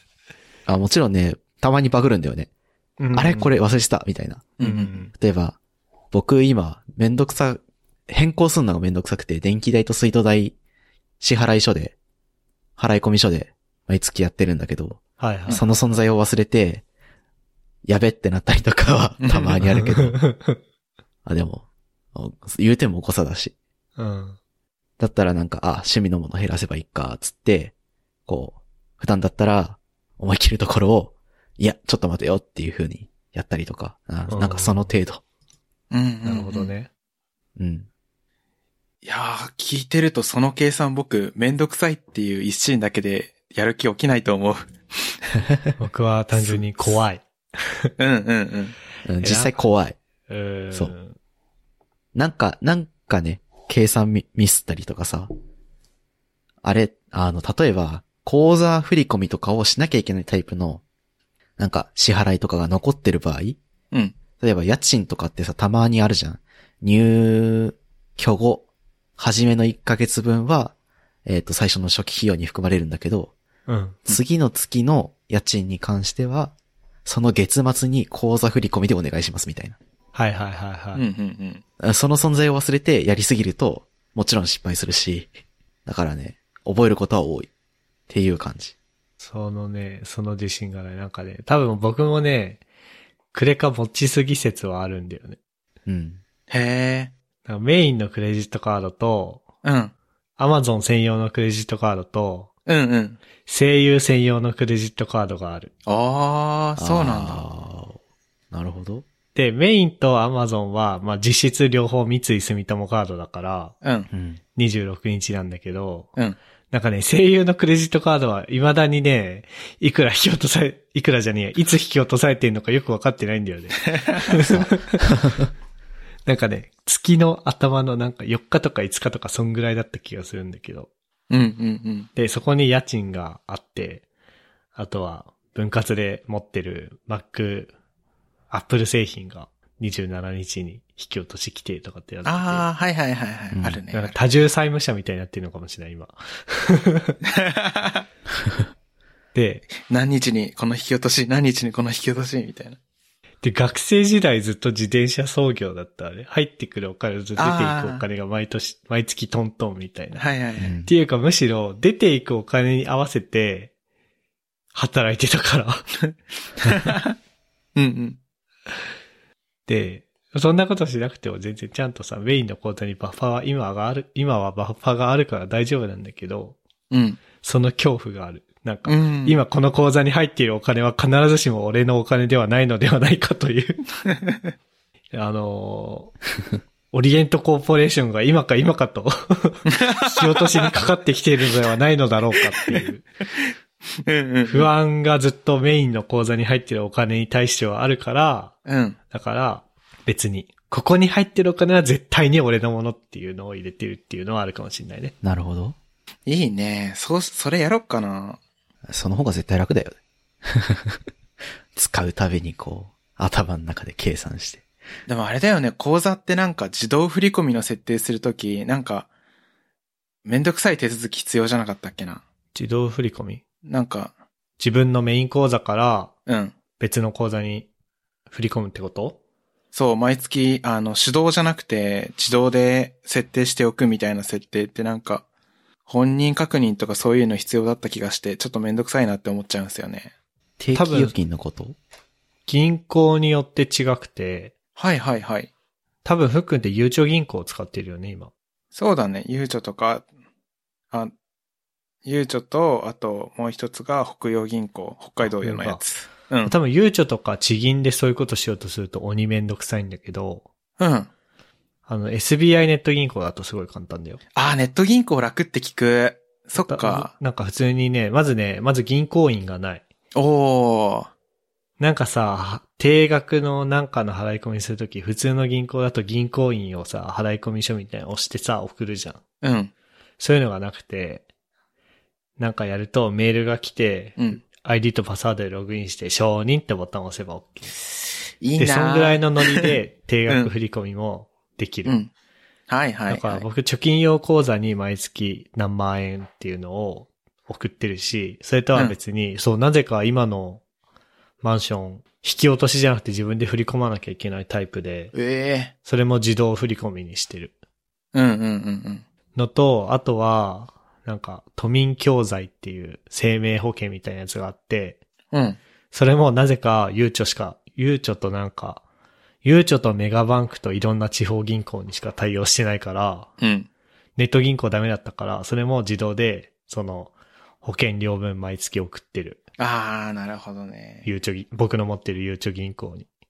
あ、もちろんね、たまにバグるんだよね。うんあれこれ忘れてたみたいな。うんうん。例えば、僕今、めんどくさ、変更するのがめんどくさくて、電気代と水道代、支払い書で、払い込み書で、毎月やってるんだけど、はいはい。その存在を忘れて、やべってなったりとか は、たまにあるけど、あ、でも、あ言うても誤差だし。 うん。だったらなんか、あ、趣味のもの減らせばいいか、つって、こう、普段だったら、思い切るところを、いや、ちょっと待てよっていう風にやったりとか、あうんなんかその程度。うんうんうんなるほど。ね。うん。いやー、聞いてるとその計算僕、めんどくさいっていう一心だけでやる気起きないと思う。僕は単純に怖い。 うんうんうん。うん実際怖い。うん。そなんか、なんかね、計算ミミスったりとかさ、あれ、あの、例えば、口座振り込みとかをしなきゃいけないタイプの、なんか支払いとかが残ってる場合、うん。例えば家賃とかってさ、たまにあるじゃん。入居後、初めの1ヶ月分は、えっ、と、最初の初期費用に含まれるんだけど、うん。次の月の家賃に関しては、その月末に口座振り込みでお願いしますみたいはいはいはいうんうはい。んな。その存在を忘れてやりすぎると、もちろん失敗するし、だからね、覚えることは多い。っていう感じ。そのね、その自信がない。なんかね、多分僕もね、クレカ持ちすぎ説はあるんだよね。うん。うん。へえ。なんかメインのクレジットカードと、うん。アマゾン専用のクレジットカードと、うんうん。声優専用のクレジットカードがある。あー、そうなんだ。あー。なるほど。で、メインとアマゾンは、まあ、実質両方三井住友カードだから、うん。うん。 26日なんだけど、うん。なんかね、声優のクレジットカードは未だにね、いくら引き落とされ、いくらじゃねえや、いつ引き落とされてんのかよくわかってないんだよね。 なんかね、月の頭のなんか4日とか5日とかそんぐらいだった気がするんだけど。うんうんで、そこに家賃があって、あとは分割で持ってる Mac、Apple 製品が27日に引き落とし規定とかってやっうん。てて。あー、はいはいはいはうい。んあるね。なんか多重債務者みたいになってるのかもしれな い、今。で、何日にこの引き落とし、何日にこの引き落とし、みたいな。で、学生時代ずっと自転車操業だったらね、入ってくるお金と出ていくお金が毎年、毎月トントンみたいな。っはいはいはうい。んていうかむしろ、出ていくお金に合わせて、働いてたから。うんうん。で、そんなことしなくても全然ちゃんとさ、メインの口座にバッファーは今がある、今はバッファーがあるから大丈夫なんだけど、うん。その恐怖がある。なんかう、ん。今この口座に入っているお金は必ずしも俺のお金ではないのではないかという。あのーオリエントコーポレーションが今か今かと、仕落としにかかってきているのではないのだろうかっていう。うんうん。不安がずっとメインの口座に入っているお金に対してはあるから、うん。だから別に、ここに入ってるお金は絶対に俺のものっていうのを入れてるっていうのはあるかもしれないね。なるほど。いいね。そう、それやろっかな。その方が絶対楽だよ ね。使うたびにこう、頭の中で計算して。でもあれだよね、口座ってなんか自動振り込みの設定するとき、なんか、めんどくさい手続き必要じゃなかったっけな。自動振り込み。なんか、自分のメイン口座からうん。別の口座に振り込むってことそう、毎月、あの、手動じゃなくて、自動で設定しておくみたいな設定ってなんか、本人確認とかそういうの必要だった気がして、ちょっとめんどくさいなって思っちゃうんですよね。定期多分預金のこと銀行によって違くて、はいはいはい。多分ふっくんってゆうちょ銀行を使ってるよね、今。そうだね、ゆうちょとか、あ、ゆうちょと、あともう一つが北洋銀行、北海道のやつ。うん。多分ゆうちょとか地銀でそういうことしようとすると鬼めんどくさいんだけど、うん。あの SBI ネット銀行だとすごい簡単だよ。ああ、ネット銀行楽って聞く。そっだか。なんか普通にね、まずね、まず銀行員がない。おー。なんかさ、定額のなんかの払い込みするとき、普通の銀行だと銀行員をさ、払い込み書みたいなの押してさ、送るじゃん。うん。そういうのがなくて、なんかやるとメールが来て、うん。 ID とパスワードでログインして、承認ってボタンを押せば OK。いいなで、そんぐらいの。のノリで定 うん額振り込みもできる。うん。はいはい、はい。だから僕、貯金用口座に毎月何万円っていうのを送ってるし、それとは別に、そう、なぜか今のマンション、引き落としじゃなくて自分で振り込まなきゃいけないタイプで、ええそれも自動振り込みにしてる。うんうんうんのと、あとは、なんか、都民共済っていう生命保険みたいなやつがあって、うん。うん。それもなぜか、ゆうちょしか、ゆうちょとなんか、ゆうちょとメガバンクといろんな地方銀行にしか対応してないから、うん。ネット銀行ダメだったから、それも自動で、その、保険料分毎月送ってる。ああ、なるほどね。ゆうちょぎ、僕の持ってるゆうちょ銀行に。